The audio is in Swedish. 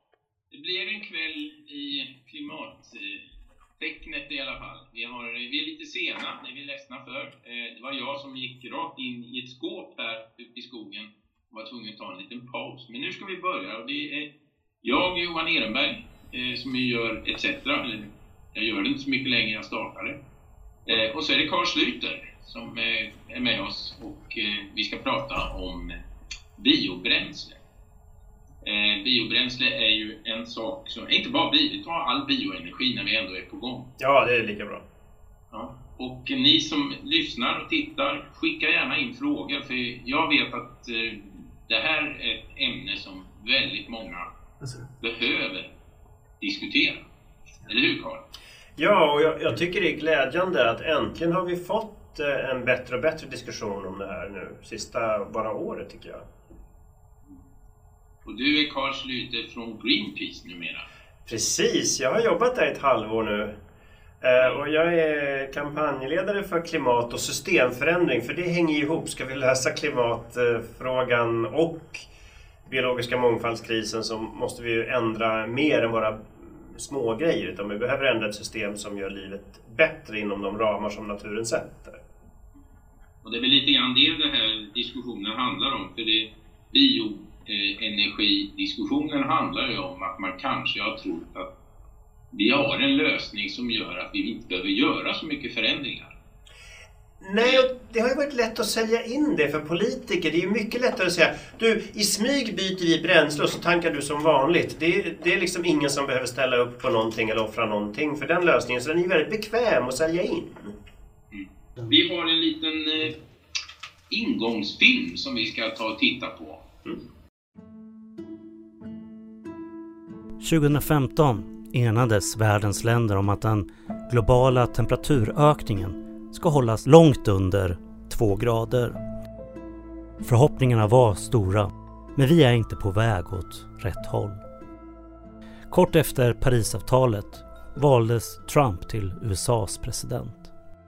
kväll i klimattecknet i alla fall. Vi, har, vi är lite sena, det är vi ledsna för. Eh, det var jag som gick rakt in i ett skåp här ute i skogen och var tvungen att ta en liten paus. Men nu ska vi börja och det är jag, Johan Ehrenberg, eh, som gör ETC. Jag gör det inte så mycket längre, jag startade. Eh, och så är det Carl Schlüter som är med oss och vi ska prata om biobränsle. Eh, biobränsle är ju en sak som, inte bara bio, vi tar all bioenergi när vi ändå är på gång. Ja, det är lika bra. Ja. Och ni som lyssnar och tittar, skicka gärna in frågor för jag vet att eh, det här är ett ämne som väldigt många behöver diskutera. Eller hur Carl? Ja, och jag, jag, tycker det är glädjande att äntligen har vi fått eh, en bättre och bättre diskussion om det här nu. Sista bara året tycker jag. Och du är Carl Schlüter från Greenpeace numera. Precis, jag har jobbat där ett halvår nu. Eh, och jag är kampanjledare för klimat och systemförändring för det hänger ihop. Ska vi lösa klimatfrågan och biologiska mångfaldskrisen så måste vi ju ändra mer än bara små grejer utan vi behöver ändra ett system som gör livet bättre inom de ramar som naturen sätter. Och det är väl lite grann det den här diskussionen handlar om. För det bio eh, energidiskussionen handlar ju om att man kanske har trott att vi har en lösning som gör att vi inte behöver göra så mycket förändringar. Nej, det har ju varit lätt att sälja in det för politiker. Det är ju mycket lättare att säga du, i smyg byter vi bränsle och så tankar du som vanligt. Det är, det är liksom ingen som behöver ställa upp på någonting eller offra någonting för den lösningen. Så den är ju väldigt bekväm att sälja in. Mm. Vi har en liten eh, ingångsfilm som vi ska ta och titta på. Mm. 2015 enades världens länder om att den globala temperaturökningen ska hållas långt under 2 grader. Förhoppningarna var stora, men vi är inte på väg åt rätt håll. Kort efter Parisavtalet valdes Trump till USAs president.